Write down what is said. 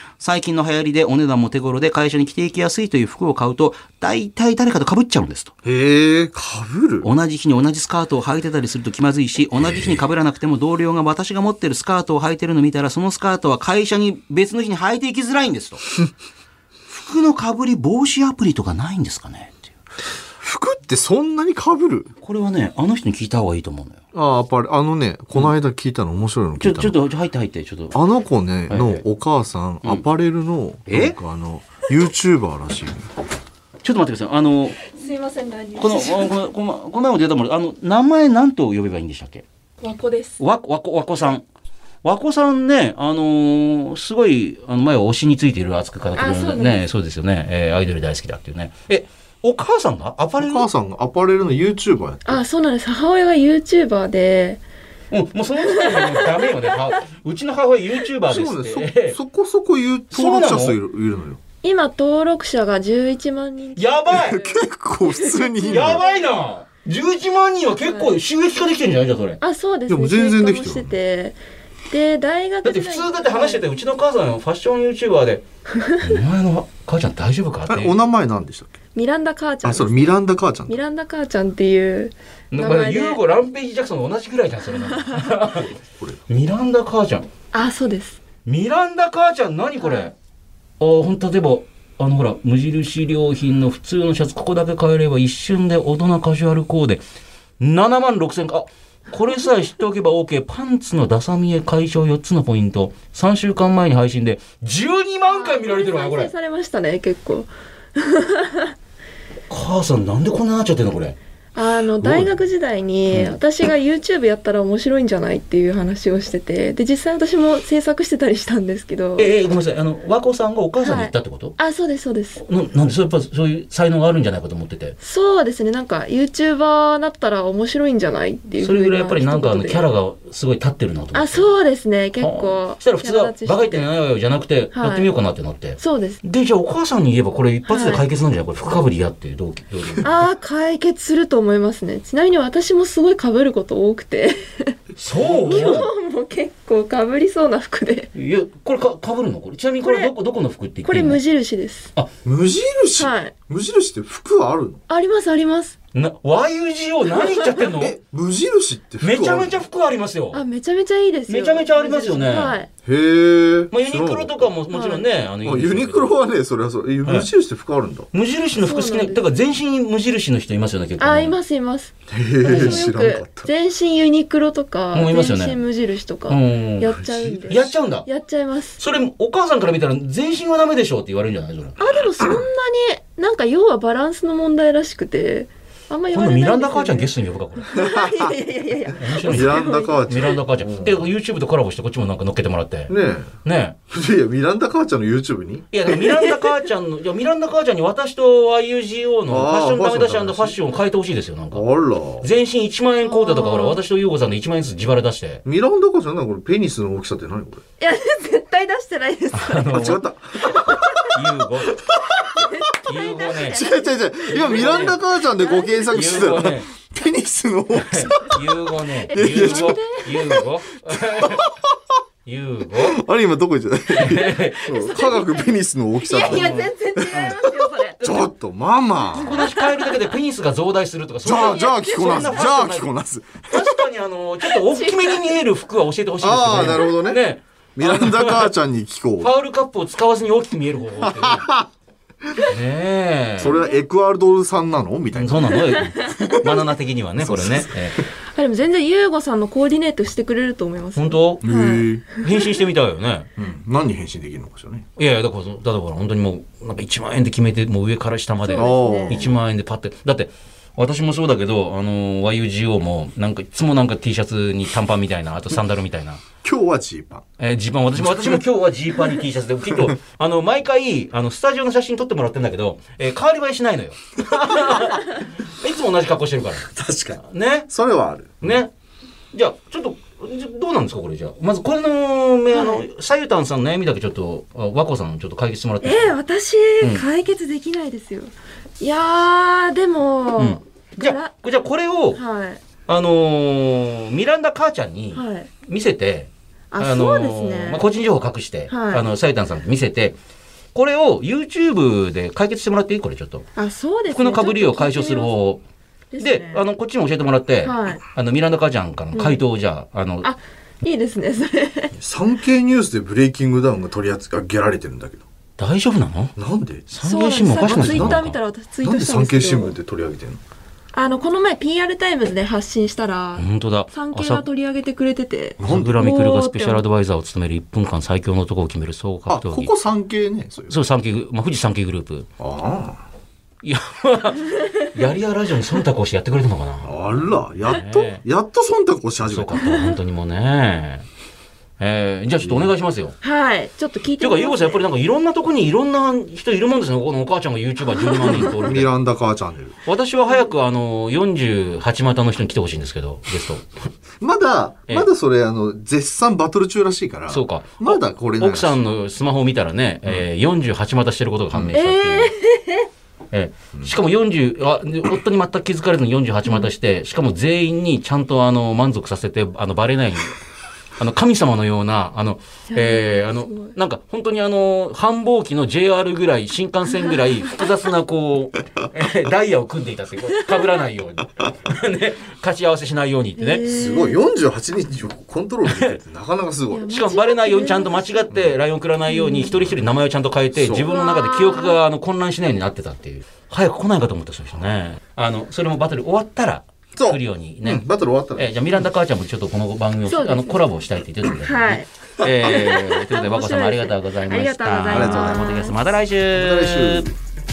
最近の流行りでお値段も手頃で会社に着ていきやすいという服を買うと、大体誰かと被っちゃうんですと。へえ、かぶる同じ日に同じスカートを履いてたりすると気まずいし、同じ日に被らなくても同僚が私が持ってるスカートを履いてるの見たら、そのスカートは会社に別の日に履いていきづらいん ですと。服の被り防止アプリとかないんですかねっていう服ってそんなにかぶるこれはね、あの人に聞いた方がいいと思うのよ。ああ、やっぱり、あのね、この間聞いたの面白いのち聞ょ、いたちょっの。と入って入って、ちょっと。あの子ね、いはいのお母さん、アパレルの、えなんかあの、YouTuber らしいのよ。ちょっと待ってください。あの、すいません、乱入こ の、あこの、このこの前も出たもの、あの、名前何と呼べばいいんでしたっけ和子です。わ、わこ、わこさん。わこさんね、あのーすごい、あの、前は推しについている熱く語ってくれあそうるですね。そうですよね。えーアイドル大好きだっていうね。え、お母さんがアパレおル母さんがアパレルの YouTuber やって。あ、そうなんです。母親が YouTuber で、うん、もうその時点で もうダメよね。はうちの母親 YouTuber そうですっね、て。そ、そこそこ言う登録者数いるいるのよ。今登録者が11万人。やばい結構普通にいるのよ。やばいな !11 万人は結構収益化できてるんじゃないじゃん、それ。あ、そうです、ね。でも全然できてる追加もしてて。で、大学だって時普代通だって話してて、うちの母さんはファッション YouTuber で、お前の母ちゃん大丈夫かっあて。れお名前なんでしたっけミランダ母ちゃんあ、です。それミランダ母ちゃんだミ。ランダ母ちゃんっていう名まあ、前でユ。ーゴ・ランページ・ジャクソンと同じぐらいじゃん、それなんかこれ。ミランダ母ちゃん。あ、そうです。ミランダ母ちゃん、何これ、あほんと、例えば、あのほら、無印良品の普通のシャツ、ここだけ買えれば一瞬で大人カジュアルコーデ。7万6千か。あこれさえ知っておけば OK。パンツのダサ見え解消4つのポイント。3週間前に配信で、12万回見られてるわよ、こ再生れ。されましたね、結構。母さんなんでこんなになっちゃってんのこれ。あの大学時代に私が YouTube やったら面白いんじゃないっていう話をしててで実際私も制作してたりしたんですけどええごめんなさい。あの、和子さんがお母さんに言ったってこと、あそうですそうですななんで、そうやっぱそういう才能があるんじゃないかと思ってて。そうですねなんか YouTuber だったら面白いんじゃないっていうそれぐらいやっぱりなんかあの、キャララがすごい立ってるなと思って。あそうですね結は構あしたら普通はキャラバ立ちしてカ言ってないわよじゃなくて、はいやってみようかなってなって。そうですで、じゃあお母さんに言えばこれ一発で解決なんじゃない、これ深ぶりやっていう動機。同期ああ解決すると思いますねちなみに私もすごい被ること多くてそう もう結構被りそうな服でいや、これか、かぶるのこれ。ちなみにこれこれどこ、どこの服って言っこていれいの無印です無印、はい無印って服あるのありますありますな、YUGO 何言っちゃってん のえ無印って服あめるのちゃめちゃ服ありますよ。あめちゃめちゃいいですよめちゃめちゃありますよねはいへえ、まあ、ユニクロとかももちろんね、あの、まあユニクロはねそれはそうえ無印って服あるんだ、無印の服好きそうな、なんですだから全身無印の人いますよね、結構、ね。あいますいますへえ私知もらなよかっくた全身ユニクロとか思いますよね全身無印とかうん。やっちゃうんでやっちゃうんだ。やっちゃいますそれ、お母さんから見たら、全身はダメでしょうって言われるんじゃないそれ。あでもそんなになんか要はバランスの問題らしくてあんま言今われ度ミないランですよねダ母ちゃんゲストに呼ぶか、これ。いやいやいやいや面白いミランダ母ちゃミんランダ母ちゃん。で、YouTube とコラボして、こっちもなんか乗っけてもらって。ねねえいやミランダ母ちゃんの YouTube にえ。いや、でもミランダ母ちゃんの、い や、ミランダ母ちゃんに私と YUGO のファッションダメ出しフあーァッションを変えてほしいですよ、なんあか。ら全身1万円コーデとかから、私と優子さんの1万円ずつ自腹出して。ミランダ母ちゃんなんかこれペニスの大きさって何これいや絶対出してないです あのあ違ったユーゴ。ユーゴね。違う違う違う今ミランダ母ちゃんでご検索してユーゴたらね。ペニスの大 きさユーゴね。ユーゴ。ユーゴ。ユーゴ。 あれ今どこ行っちゃった科学ペニスの大きさいっやいやて全然違いますよそれちょっとママこの日変えるだけでペニスが増大するとか、じゃあじゃあ着こなすじそんなゃファッショあンない着こなす確かにあの、ちょっと大きめに見える服は教えてほしいですね。ああなるほどねね。ミランダ母ちゃんに聞フこァウルカップを使わずに大きく見える方法っていうね。ねえ。うそれはエクアルドル産なのみたいなそうなのバナナ的にはね、これね。ええあでも全然ユーゴさんのコーディネートしてくれると思います本当へえ変身してみたいよね。うん何に変身できるのかしらねいやいや、だから、だから本当にもう、なんか1万円で決めて、もう上から下まで、そうですね1万円でパッて。だって、私もそうだけど、あの、YUGO も、なんか、いつもなんか T シャツに短パンみたいな、あとサンダルみたいな。今日はジーパンえージーパン、私も、私も今日はジーパンに T シャ ツで、結構、あの、毎回、あの、スタジオの写真撮ってもらってるんだけど、えー変わり映えしないのよ。 いつも同じ格好してるから。確かにね。それはあるね。じゃあ、ちょっと、じゃどうなんですかこれじゃあ。まず、これの、めあの、さゆたんさんの悩みだけちょっと、あ和子さんちょっと解決してもらっていえいですか。ー、私、うん解決できないですよいやーでも、うんじゃあ、じゃあこれを、はいあのーミランダ母ちゃんにはい見せて、あのーそうですねまあ、個人情報隠して、はいあの、サイタンさんに見せて、これを YouTube で解決してもらっていいこれちょっと。あそうです服ねの被りを解消する方法。でで、すねあの、こっちにも教えてもらって、はいあの、ミランダ母ちゃんからの回答をじゃあ、あの、あいいですねそれ産経ニュースでブレイキングダウンが取り扱げられてるんだけど大丈夫なのなんで産経新聞おかしくなっツてイたのッタかー見たら私ツイーなんトでしたん産ですけ経ど新聞で取り上げてんのあのこの前 PR タイムズで発信したら本当だ。産経が取り上げてくれてて朝グラミクルがスペシャルアドバイザーを務める1分間最強の男を決める総合あ格闘こ技。こ産経ねそういうそう、産経グ、まあ、富士産経グループ。あいや、 やりやラジオに忖度をしてやってくれたのかな。ああらやっと、ねやっと忖度をし始そうか、めた本当にもうね。 えー、じゃあちょっとお願いしますよ。はいちょっと聞いてていうか、ゆうこさん、やっぱりりなんかいろんなとこにいろんな人いるもんですね。このお母ちゃんが YouTuber12 万人登録ミで。ランダカーチャンネル私は早くあの、48股の人に来てほしいんですけど、ゲスト。まだええまだそれあの絶賛バトル中らしいからそうかまだこれ奥さんんのスマホを見たらね、えー、48股してることが判明したっていう。ええしかも40あ、で夫に全く気づかれずに48股して、しかも全員にちゃんとあの満足させて、あのバレないように。あの神様のような、あの、ええあの、なんか本当にあの、繁忙期の JR ぐらい、新幹線ぐらい、複雑なこう、ええダイヤを組んでいたっていう、かぶらないように。 ね、勝ち合わせしないようにってね。すごい48日をコントロールできるってなかなかすごいいやしかもバレないようにちゃんと間違ってライオン食らないように一人一人名前をちゃんと変えてそう自分の中で記憶があの混乱しないようになってたっていう早く来ないかと思ってましたねあのそれもバトル終わったらそう来るようにうねん、バトル終わったらえーじゃあミランダ母ちゃんもちょっとこの番組を、そうですねあのコラボしたいって言ってたんで、はいえーということで和子さんもありがとうございましたありがとうございますポッドキャストまた来週また来週